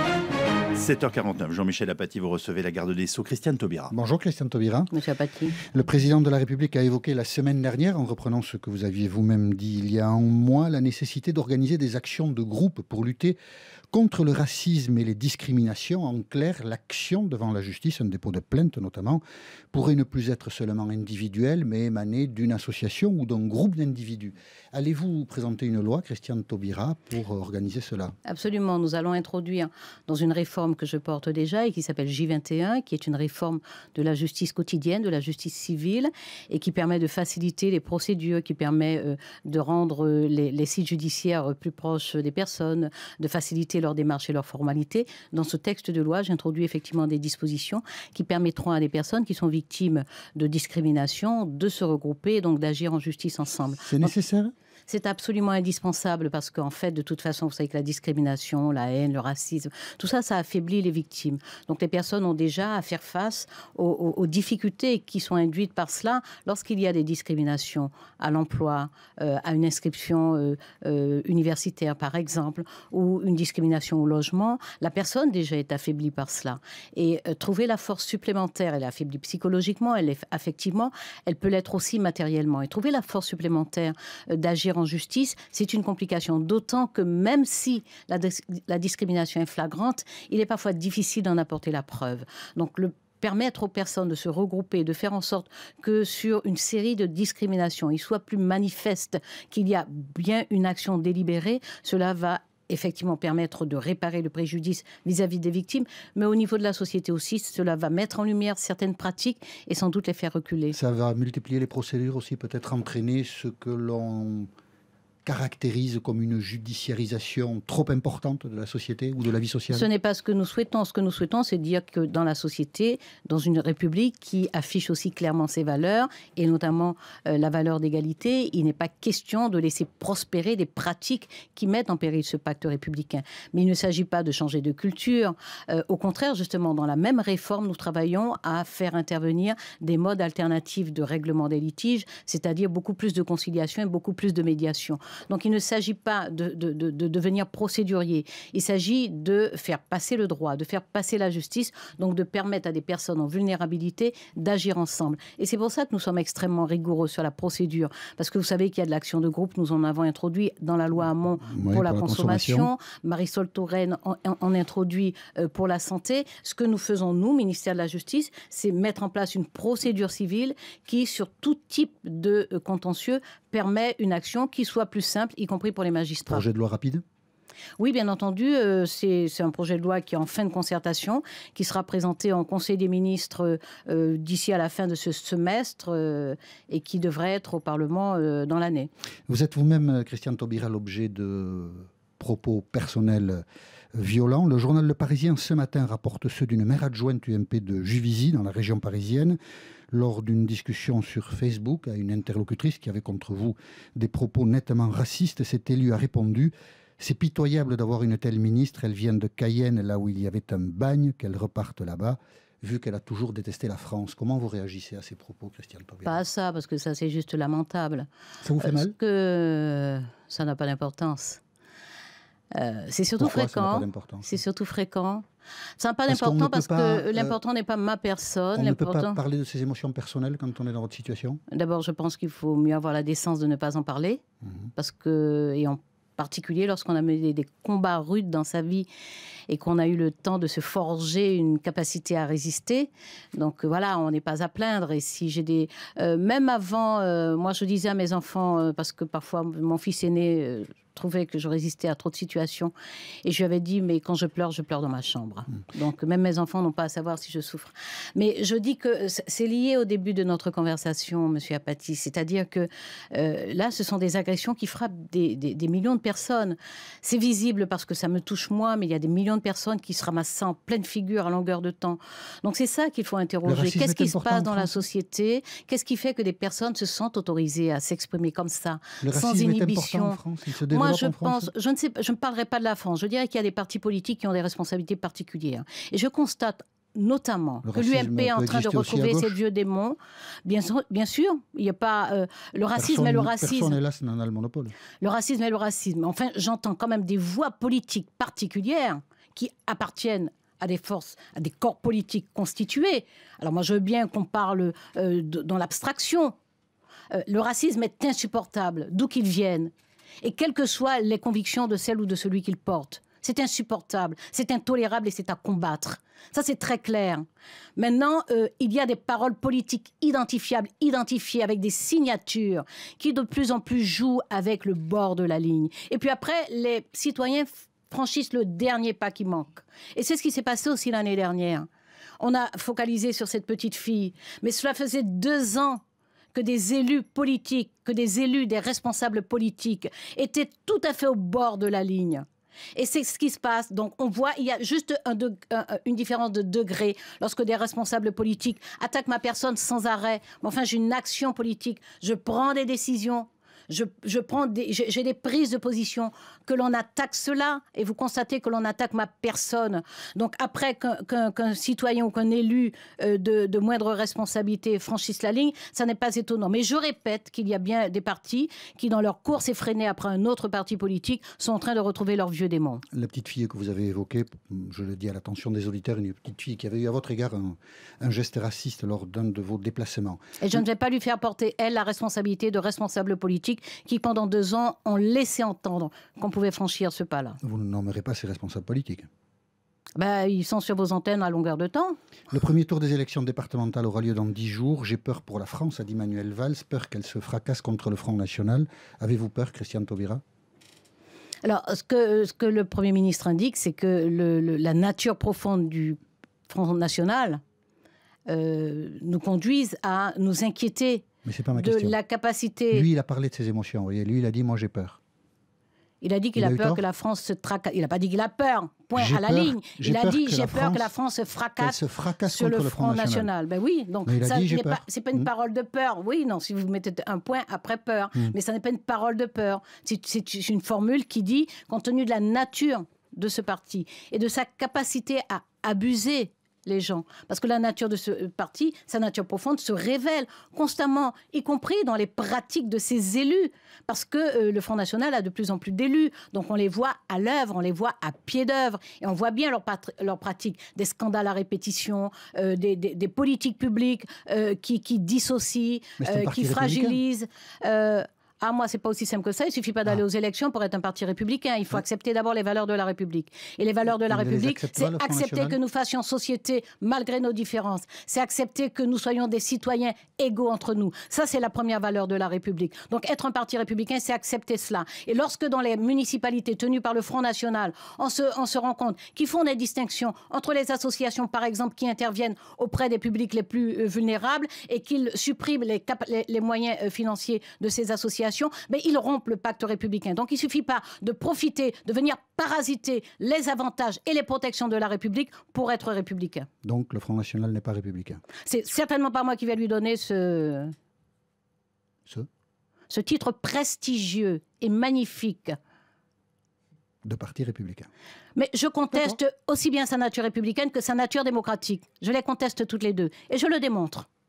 7h49, Jean-Michel Apathy, vous recevez la garde des Sceaux, Christiane Taubira. Bonjour Christiane Taubira. Monsieur Apathy. Le président de la République a évoqué la semaine dernière, en reprenant ce que vous aviez vous-même dit il y a un mois, la nécessité d'organiser des actions de groupe pour lutter contre le racisme et les discriminations. En clair, l'action devant la justice, un dépôt de plainte notamment, pourrait ne plus être seulement individuelle, mais émaner d'une association ou d'un groupe d'individus. Allez-vous présenter une loi, Christiane Taubira, pour organiser cela? Absolument. Nous allons introduire dans une réforme que je porte déjà et qui s'appelle J21, qui est une réforme de la justice quotidienne, de la justice civile, et qui permet de faciliter les procédures, qui permet euh, de rendre euh, les, les sites judiciaires plus proches des personnes, de faciliter leurs démarches et leurs formalités. Dans ce texte de loi, j'introduis effectivement des dispositions qui permettront à des personnes qui sont victimes de discrimination de se regrouper et donc d'agir en justice ensemble. C'est nécessaire? C'est absolument indispensable parce qu'en fait, de toute façon, vous savez que la discrimination, la haine, le racisme, tout ça, ça affaiblit les victimes. Donc les personnes ont déjà à faire face aux, difficultés qui sont induites par cela lorsqu'il y a des discriminations à l'emploi, euh, à une inscription euh, euh, universitaire, par exemple, ou une discrimination au logement. La personne déjà est affaiblie par cela. Et trouver la force supplémentaire, elle est affaiblie psychologiquement, elle est affectivement, elle peut l'être aussi matériellement. Et trouver la force supplémentaire euh, en justice, c'est une complication. D'autant que même si la, la, discrimination est flagrante, il est parfois difficile d'en apporter la preuve. Donc le permettre aux personnes de se regrouper, de faire en sorte que sur une série de discriminations, il soit plus manifeste qu'il y a bien une action délibérée, cela va effectivement permettre de réparer le préjudice vis-à-vis -vis des victimes, mais au niveau de la société aussi, cela va mettre en lumière certaines pratiques et sans doute les faire reculer. Ça va multiplier les procédures aussi, peut-être entraîner ce que l'on caractérise comme une judiciarisation trop importante de la société ou de la vie sociale? Ce n'est pas ce que nous souhaitons. Ce que nous souhaitons, c'est dire que dans la société, dans une république qui affiche aussi clairement ses valeurs, et notamment euh, la valeur d'égalité, il n'est pas question de laisser prospérer des pratiques qui mettent en péril ce pacte républicain. Mais il ne s'agit pas de changer de culture. Euh, au contraire, justement, dans la même réforme, nous travaillons à faire intervenir des modes alternatifs de règlement des litiges, c'est-à-dire beaucoup plus de conciliation et beaucoup plus de médiation. Donc il ne s'agit pas de, de, de, de, devenir procédurier, il s'agit de faire passer le droit, de faire passer la justice, donc de permettre à des personnes en vulnérabilité d'agir ensemble. Et c'est pour ça que nous sommes extrêmement rigoureux sur la procédure, parce que vous savez qu'il y a de l'action de groupe, nous en avons introduit dans la loi Hamon oui, pour, la, consommation, consommation. Marisol Touraine en, en, en introduit euh, pour la santé. Ce que nous faisons, nous, ministère de la Justice, c'est mettre en place une procédure civile qui, sur tout type de euh, contentieux, permet une action qui soit plus simple, y compris pour les magistrats. Projet de loi rapide? Oui, bien entendu, euh, c'est un projet de loi qui est en fin de concertation, qui sera présenté en Conseil des ministres euh, d'ici à la fin de ce semestre euh, et qui devrait être au Parlement dans l'année. Vous êtes vous-même, Christiane Taubira, l'objet de propos personnels violents. Le journal Le Parisien, ce matin, rapporte ceux d'une maire adjointe UMP de Juvisy, dans la région parisienne, lors d'une discussion sur Facebook à une interlocutrice qui avait contre vous des propos nettement racistes. Cet élu a répondu c'est pitoyable d'avoir une telle ministre. Elle vient de Cayenne, là où il y avait un bagne, qu'elle reparte là-bas vu qu'elle a toujours détesté la France. Comment vous réagissez à ces propos, Christiane Taubira? Pas à ça, parce que ça, c'est juste lamentable. Ça vous fait parce mal? que ça n'a pas d'importance. Euh, c'est surtout fréquent. C'est surtout fréquent. Ça n'a pas d'importance parce, parce que euh, l'important n'est pas ma personne. On ne peut pas parler de ses émotions personnelles quand on est dans votre situation? D'abord, je pense qu'il faut mieux avoir la décence de ne pas en parler. Mmh. Parce que, et en particulier lorsqu'on a mené des combats rudes dans sa vie et qu'on a eu le temps de se forger une capacité à résister. Donc voilà, on n'est pas à plaindre. Et si j'ai des... Euh, même avant, euh, moi je disais à mes enfants, euh, parce que parfois mon fils aîné... Trouvait que je résistais à trop de situations. Et je lui avais dit, mais quand je pleure, je pleure dans ma chambre. Mmh. Donc même mes enfants n'ont pas à savoir si je souffre. Mais je dis que c'est lié au début de notre conversation, Monsieur Apathy. C'est-à-dire que euh, là, ce sont des agressions qui frappent des, des, des millions de personnes. C'est visible parce que ça me touche moi, mais il y a des millions de personnes qui se ramassent en pleine figure à longueur de temps. Donc c'est ça qu'il faut interroger. Qu'est-ce qui se passe dans la société? Qu'est-ce qui fait que des personnes se sentent autorisées à s'exprimer comme ça, le sans inhibition en France, Moi, je pense, je ne sais, je ne parlerai pas de la France. Je dirais qu'il y a des partis politiques qui ont des responsabilités particulières. Et je constate notamment Le que l'UMP est en train de retrouver ses vieux démons. Bien, sûr- bien sûr, il n'y a pas euh, le racisme Personne- et le Personne, racisme. hélas, n'en a le monopole. Le racisme et le racisme. Enfin, j'entends quand même des voix politiques particulières qui appartiennent à des forces, à des corps politiques constitués. Alors moi, je veux bien qu'on parle euh, de- dans l'abstraction. Euh, le racisme est insupportable, d'où qu'il vienne, et quelles que soient les convictions de celle ou de celui qu'il porte. C'est insupportable, c'est intolérable et c'est à combattre. Ça, c'est très clair. Maintenant, euh, il y a des paroles politiques identifiables, identifiées avec des signatures qui de plus en plus jouent avec le bord de la ligne. Et puis après, les citoyens franchissent le dernier pas qui manque. Et c'est ce qui s'est passé aussi l'année dernière. On a focalisé sur cette petite fille, mais cela faisait deux ans que des élus politiques, que des élus, des responsables politiques étaient tout à fait au bord de la ligne. Et c'est ce qui se passe. Donc, on voit, il y a juste une différence de degré lorsque des responsables politiques attaquent ma personne sans arrêt. Enfin, j'ai une action politique. Je prends des décisions. Je, je prends des, j'ai des prises de position que l'on attaque cela et vous constatez que l'on attaque ma personne. Donc après qu'un citoyen ou qu'un élu euh, de, de moindre responsabilité franchisse la ligne, ça n'est pas étonnant. Mais je répète qu'il y a bien des partis qui, dans leur course effrénée après un autre parti politique, sont en train de retrouver leur vieux démon. La petite fille que vous avez évoquée, je le dis à l'attention des auditeurs, une petite fille qui avait eu à votre égard un, un geste raciste lors d'un de vos déplacements. Et je ne vais pas lui faire porter, elle, la responsabilité de responsables politiques qui, pendant deux ans, ont laissé entendre qu'on pouvait franchir ce pas-là. Vous ne nommerez pas ces responsables politiques. Ben, ils sont sur vos antennes à longueur de temps. Le premier tour des élections départementales aura lieu dans dix jours. J'ai peur pour la France, a dit Manuel Valls, peur qu'elle se fracasse contre le Front National. Avez-vous peur, Christiane Taubira? Alors, ce que, ce que le Premier ministre indique, c'est que le- le- la nature profonde du Front National euh, nous conduise à nous inquiéter Mais c'est pas ma de question. la capacité. Lui, il a parlé de ses émotions. Vous voyez, lui, il a dit moi j'ai peur. il a dit qu'il il a, a eu peur que la France se tracasse. Il n'a pas dit qu'il a peur, point à la peur- ligne. Il a dit j'ai peur que la France- se fracasse se fracasse sur le Front National. Ben oui, donc Mais ça n'est pas, peur. c'est pas une Mm. parole de peur. Oui, non, si vous mettez un point après peur, Mm. mais ça n'est pas une parole de peur. C'est une formule qui dit, compte tenu de la nature de ce parti et de sa capacité à abuser les gens. Parce que la nature de ce euh, parti, sa nature profonde, se révèle constamment, y compris dans les pratiques de ses élus. Parce que euh, le Front National a de plus en plus d'élus. Donc on les voit à l'œuvre, on les voit à pied d'œuvre. Et on voit bien leurs leur pratiques. Des scandales à répétition, euh, des, des- des politiques publiques euh, qui, qui dissocient, qui fragilisent. Euh, ah, moi, c'est pas aussi simple que ça. Il suffit pas d'aller Ah. aux élections pour être un parti républicain. Il faut accepter d'abord les valeurs de la République. Et les valeurs de la République, c'est accepter que nous fassions société malgré nos différences. C'est accepter que nous soyons des citoyens égaux entre nous. Ça, c'est la première valeur de la République. Donc, être un parti républicain, c'est accepter cela. Et lorsque dans les municipalités tenues par le Front National, on se, on se rend compte qu'ils font des distinctions entre les associations, par exemple, qui interviennent auprès des publics les plus euh, vulnérables et qu'ils suppriment les, cap- les, les moyens euh, financiers de ces associations, mais ils rompent le pacte républicain. Donc, il suffit pas de profiter, de venir parasiter les avantages et les protections de la République pour être républicain. Donc le Front National n'est pas républicain. C'est certainement pas moi qui vais lui donner ce, Ce? ce titre prestigieux et magnifique. de parti républicain. Mais je conteste aussi bien sa nature républicaine que sa nature démocratique. Je les conteste toutes les deux. Et je le démontre.